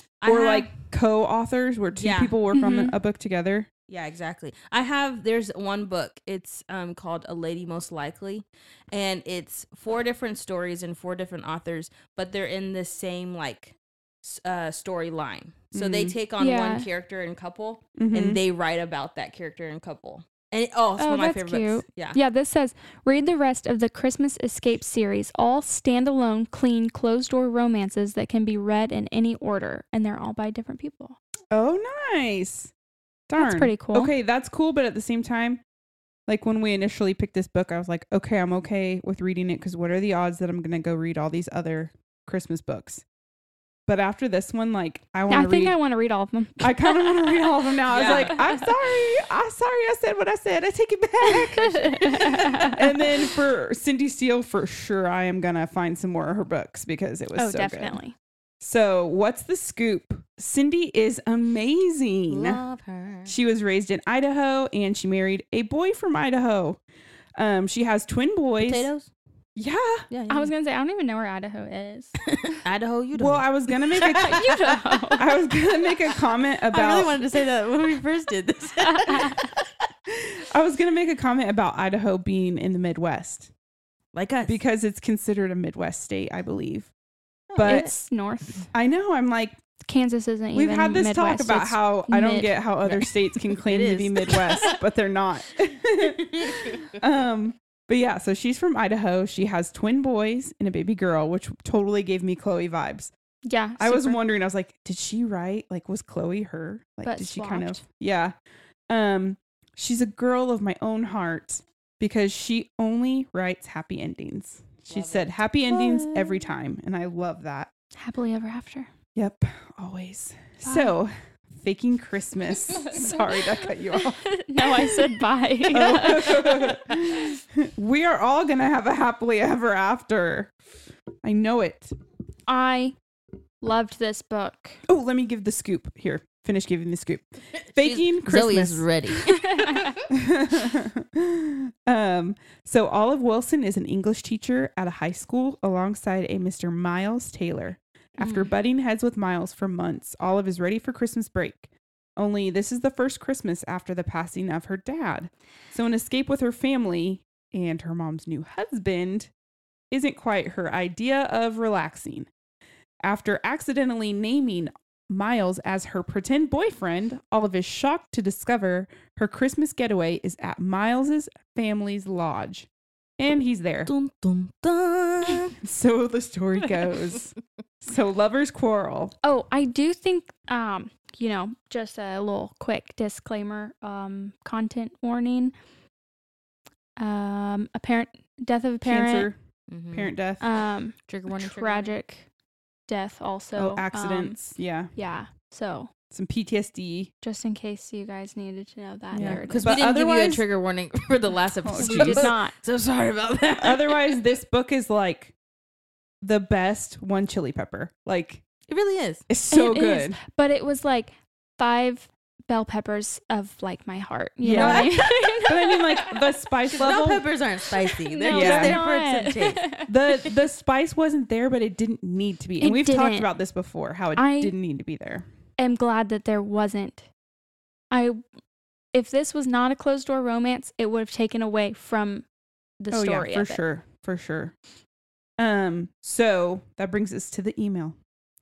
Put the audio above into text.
I or have- like co-authors where two Yeah. Mm-hmm. people work on Mhm. a book together. yeah, exactly. I have there's one book. It's um called A Lady Most Likely, and it's four different stories and four different authors, but they're in the same like s- uh storyline. So they Mhm. take on Mm-hmm. Yeah. Mm-hmm. one character and couple, Mhm. and they write about that character and couple. And oh, it's Oh, one of my that's favorite cute. books. Yeah. Yeah, this says read the rest of the Christmas Escape series, all standalone, clean, closed door romances that can be read in any order, and they're all by different people. oh, nice. Darn. pretty cool. Okay, that's cool, but at the same time, like when we initially picked this book, I was like, okay, I'm okay with reading it because what are the odds that I'm gonna go read all these other Christmas books? But after this one, like I I want to think read. I I, want to read all of them. kind of want to read all of them now. Yeah. I was like, I'm sorry, I'm sorry, I said what I said. I take it back. and then for Cindy Steele, for sure, I am gonna find some more of her books because it was oh, so good. definitely. So, what's the scoop? Cindy is amazing. Love her. She was raised in Idaho and she married a boy from Idaho. Um, she has twin boys. Potatoes. Yeah. Yeah. I Mm. was gonna say I don't even know where Idaho is. Idaho. You don't. Well, I was gonna make a you know. I was gonna make a comment about I, to say that when we first did this. was gonna make a comment about Idaho being in the Midwest like us. because it's considered a Midwest state, I believe. But it's north. I know I'm like Kansas isn't we've even. had this talk Midwest, about it's- how I don't mid. get how other states can claim to is. be Midwest, but they're not. um, but yeah, so she's from Idaho. She has twin boys and a baby girl, which totally gave me Chloe vibes. yeah. I was super. wondering, I was like, did she write? Like, was Chloe her? Like, But did she kind of? swapped. Yeah. Um, she's a girl of my own heart because she only writes happy endings. She Love said happy endings every time, and I love that. happily ever after. Yep, always. So, faking Christmas. Sorry that cut you off. no, I said bye. we are all going to have a happily ever after. I know it. I loved this book. Oh, let me give the scoop here. finish giving the scoop. Faking Zoe Christmas. is ready. um, so Olive Wilson is an English teacher at a high school alongside a Mr. Miles Taylor. After butting heads with Miles for months, Olive is ready for Christmas break. Only this is the first Christmas after the passing of her dad. So an escape with her family and her mom's new husband isn't quite her idea of relaxing. After accidentally naming Miles as her pretend boyfriend, Olive is shocked to discover her Christmas getaway is at Miles's family's lodge. And he's there. Dun, dun, dun. So the story goes. so lovers quarrel. Oh, I do think, um, you know, just a little quick disclaimer, um, content warning. Um, a parent, death of a parent, Cancer, Oh, Mhm. parent death. um, Trigger warning. trigger warning. tragic death also. oh, um, accidents. yeah. yeah. So Some PTSD. just in case you guys needed to know that, Yeah, there it Because is. we But didn't give you a otherwise- trigger warning for the last episode. we geez. did not. Oh, So sorry about that. Otherwise, this book is like the best one chili pepper. Like, it really is. it's so It is. good. But it was like five bell peppers of like my heart. You Yeah. know what I mean? but I mean, like, the spice Bell level. peppers aren't spicy. They're No, Yeah. just it's there for not. some taste. the the spice wasn't there, but it didn't need to be. And It we've talked didn't. about this before, how it I- didn't need to be there. am glad that there wasn't. I if this was not a closed door romance, it would have taken away from the story. Oh, for of it. sure, for sure. Um, so that brings us to the email.